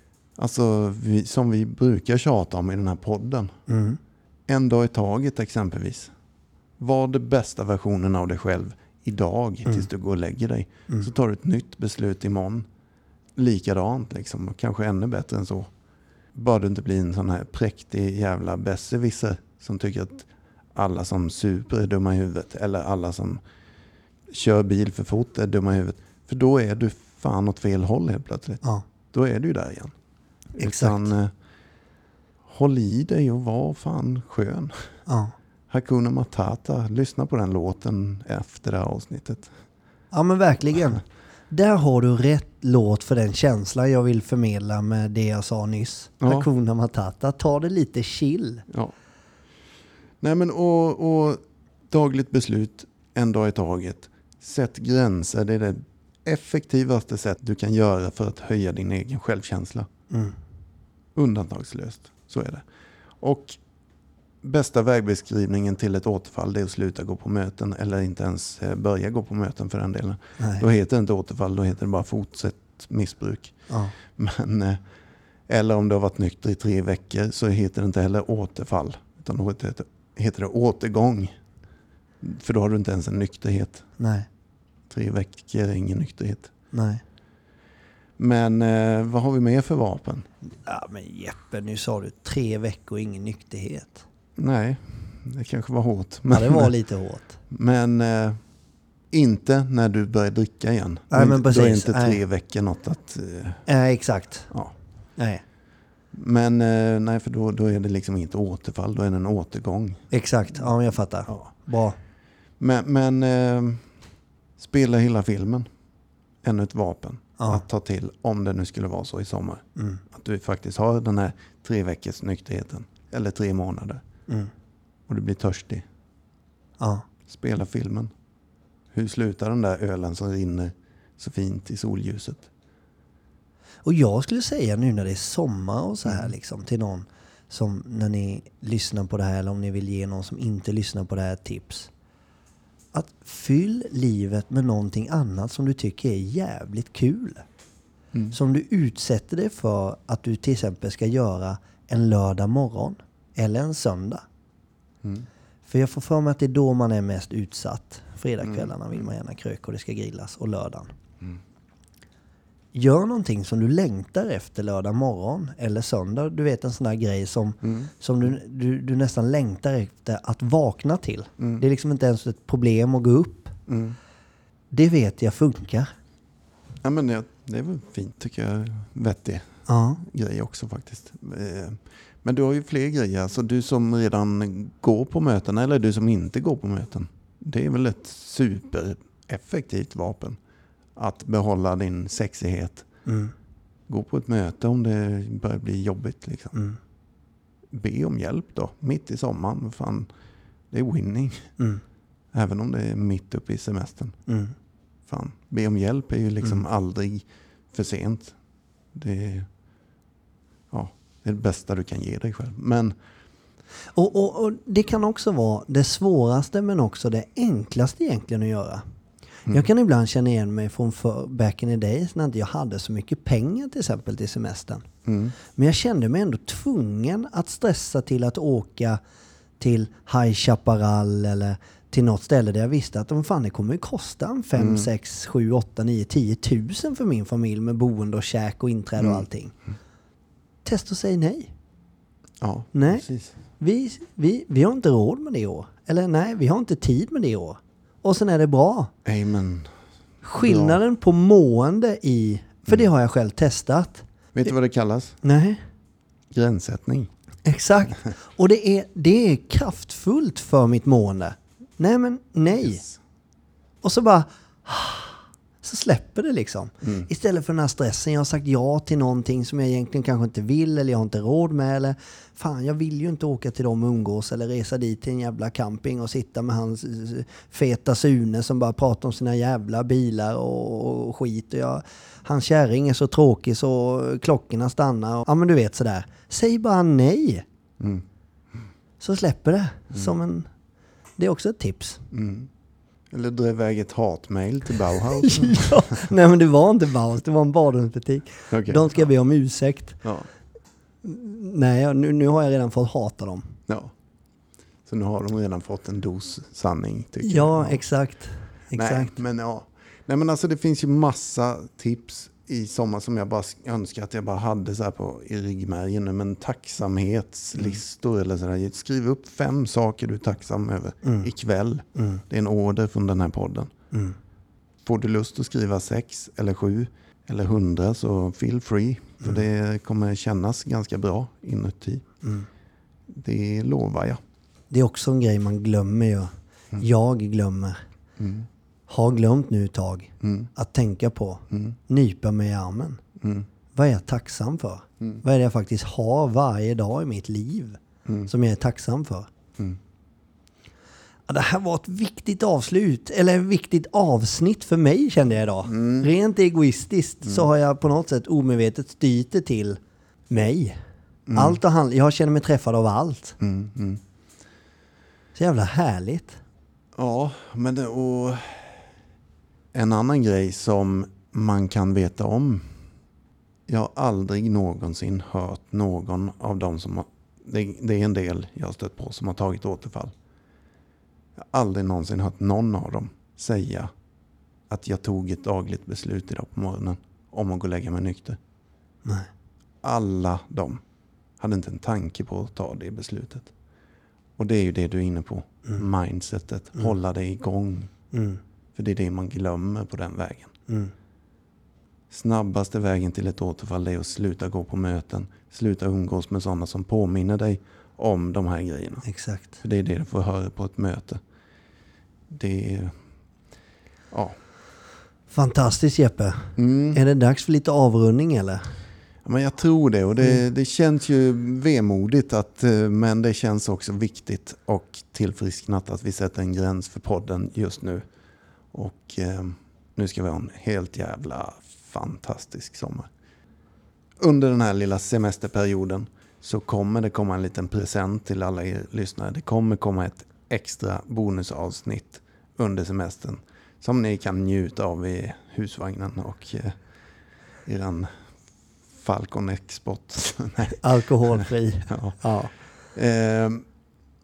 Alltså, vi, som vi brukar tjata om i den här podden. En dag i taget exempelvis. Var den bästa versionen av dig själv idag tills du går och lägger dig. Så tar du ett nytt beslut imorgon. Likadant liksom, och kanske ännu bättre än så. Bara du inte blir en sån här präktig jävla besserwisser som tycker att alla som super är dumma i huvudet eller alla som kör bil för fort är dumma i huvudet. För då är du fan åt fel håll helt plötsligt. Ja, Då är du ju där igen. Exakt. Utan, eh, håll i dig och var fan skön. ja. Hakuna Matata, lyssna på den låten efter det här avsnittet. Ja men verkligen. Där har du rätt låt för den känsla jag vill förmedla med det jag sa nyss. Ja. Hakuna Matata. Ta det lite chill. Ja. Nej men och, och dagligt beslut, en dag i taget. Sätt gränser, det är det effektivaste sätt du kan göra för att höja din egen självkänsla. Undantagslöst, så är det. Och bästa vägbeskrivningen till ett återfall det är att sluta gå på möten eller inte ens eh, börja gå på möten för den delen. Nej. Då heter det inte återfall, då heter det bara fortsätt missbruk. Ja. Men, eh, eller om du har varit nykter i tre veckor så heter det inte heller återfall. Utan då heter det- heter det återgång. För då har du inte ens en nykterhet. Nej, Tre veckor är ingen nykterhet. nej. Men eh, vad har vi mer för vapen? Ja men Jeppe, nu sa du tre veckor ingen nykterhet. Nej, det kanske var hårt. Ja Men, det var lite hårt. men eh, inte när du börjar dricka igen. Nej, Då är men inte- Då är precis. inte tre Nej. veckor något att... Eh, Eh, exakt. ja. Nej, Men eh, nej, för då, då är det liksom inget återfall, då är det en återgång. exakt. Ja men jag fattar. Ja. Bra. Men, men eh, spela hela filmen. Ännu ett vapen Ja. att ta till om det nu skulle vara så i sommar. Att du faktiskt har den här tre veckors nykterheten. Eller tre månader. Och du blir törstig. Ja. Spela filmen. Hur slutar den där ölen som rinner så fint i solljuset? Och jag skulle säga nu när det är sommar och så här liksom till någon som när ni lyssnar på det här eller om ni vill ge någon som inte lyssnar på det här ett tips. Att fyll livet med någonting annat som du tycker är jävligt kul. Som du utsätter dig för att du till exempel ska göra en lördag morgon eller en söndag. För jag får för mig att det är då man är mest utsatt. Fredagskvällarna vill man gärna kröka och det ska grillas och lördagen. Gör någonting som du längtar efter lördag morgon eller söndag. Du vet en sån där grej som, som du, du, du nästan längtar efter att vakna till. Det är liksom inte ens ett problem att gå upp. Det vet jag funkar. Ja, men det, det är väl fint tycker jag. Vettig Ja. grej också faktiskt. Eh, Men du har ju fler grejer. Alltså du som redan går på möten eller du som inte går på möten. Det är väl ett supereffektivt vapen. Att behålla din sexighet. Gå på ett möte om det börjar bli jobbigt. Liksom. Be om hjälp då. Mitt i sommaren. vad Fan, det är winning. Även om det är mitt uppe i semestern. Fan, be om hjälp är ju liksom aldrig för sent. Det är, ja, det är det bästa du kan ge dig själv. Men Och, och, och det kan också vara det svåraste men också det enklaste egentligen att göra. Jag kan ibland känna igen mig från för, back in the days när inte jag hade så mycket pengar till exempel till semestern. Men jag kände mig ändå tvungen att stressa till att åka till High Chaparral eller till något ställe där jag visste att "Men fan, det kommer ju kosta en 5, 6, 7, 8, 9, 10 tusen för min familj med boende och käk och inträde och allting. Testa att säga nej. ja, Nej. precis. Vi, vi, vi har inte råd med det i år. Eller nej, vi har inte tid med det i år. Och sen är det bra. Amen. Skillnaden på mående i... För det har jag själv testat. Vet du vad det kallas? Nej. Gränssättning. Exakt. Och det är, det är kraftfullt för mitt mående. Nej men nej. Och så bara... Så släpper det liksom. Istället för den här stressen. Jag har sagt ja till någonting som jag egentligen kanske inte vill eller jag har inte råd med. Eller fan, jag vill ju inte åka till dem och umgås eller resa dit till en jävla camping och sitta med hans eh, feta Sune som bara pratar om sina jävla bilar och, och skit. Och jag, hans kärring är så tråkig så klockorna stannar. Och, ja men du vet sådär. Säg bara nej. Så släpper det. Som en, det är också ett tips. Eller dra iväg ett hatmail till Bauhaus. ja, nej men det var inte Baus, det var en badrumsbutik. Okej. De ska be om ursäkt. ja. Nej, jag- nu, nu har jag redan fått hata dem. ja. Så nu har de redan fått en dos sanning. Tycker Ja, jag. exakt. Exakt. Nej, men ja. Nej, men alltså det finns ju massa tips i sommar som jag bara sk- önskar att jag bara hade så här på, i ryggmärgen. nu, Men tacksamhetslistor eller så där. Skriv upp fem saker du är tacksam över ikväll. Det är en order från den här podden. Får du lust att skriva sex eller sju eller hundra så feel free. För det kommer kännas ganska bra inuti. Det lovar jag. Det är också en grej man glömmer ju. Jag glömmer. Har glömt nu ett tag. Att tänka på. Nypa mig i armen. Vad är jag tacksam för? Vad är det jag faktiskt har varje dag i mitt liv? Som jag är tacksam för? Ja, det här var ett viktigt avslut, eller ett viktigt avsnitt för mig kände jag idag. Rent egoistiskt så har jag på något sätt omedvetet styrt det till mig. Allt och hand- jag känner mig träffad av allt. Så jävla härligt. Ja, men det, och en annan grej som man kan veta om. Jag har aldrig någonsin hört någon av dem som har, det, det är en del jag har stött på som har tagit återfall. Jag har aldrig någonsin hört någon av dem säga att jag tog ett dagligt beslut idag på morgonen om att gå och lägga mig nykter. Nej. Alla de hade inte en tanke på att ta det beslutet. Och det är ju det du är inne på. Mindsetet. Hålla det igång. För det är det man glömmer på den vägen. Snabbaste vägen till ett återfall är att sluta gå på möten. Sluta umgås med sådana som påminner dig om de här grejerna. Exakt. För det är det du får höra på ett möte. Det är... Ja. Fantastiskt Jeppe. Mm. Är det dags för lite avrundning eller? Ja, Men jag tror det och det, det känns ju vemodigt att, eh, men det känns också viktigt och tillfrisknat att vi sätter en gräns för podden just nu. Och eh, nu ska vi ha en helt jävla fantastisk sommar. Under den här lilla semesterperioden så kommer det komma en liten present till alla er lyssnare. Det kommer komma ett extra bonusavsnitt under semestern som ni kan njuta av i husvagnen och eh, i den Falcon Export. Nej. Alkoholfri. Ja. ja. Ehm,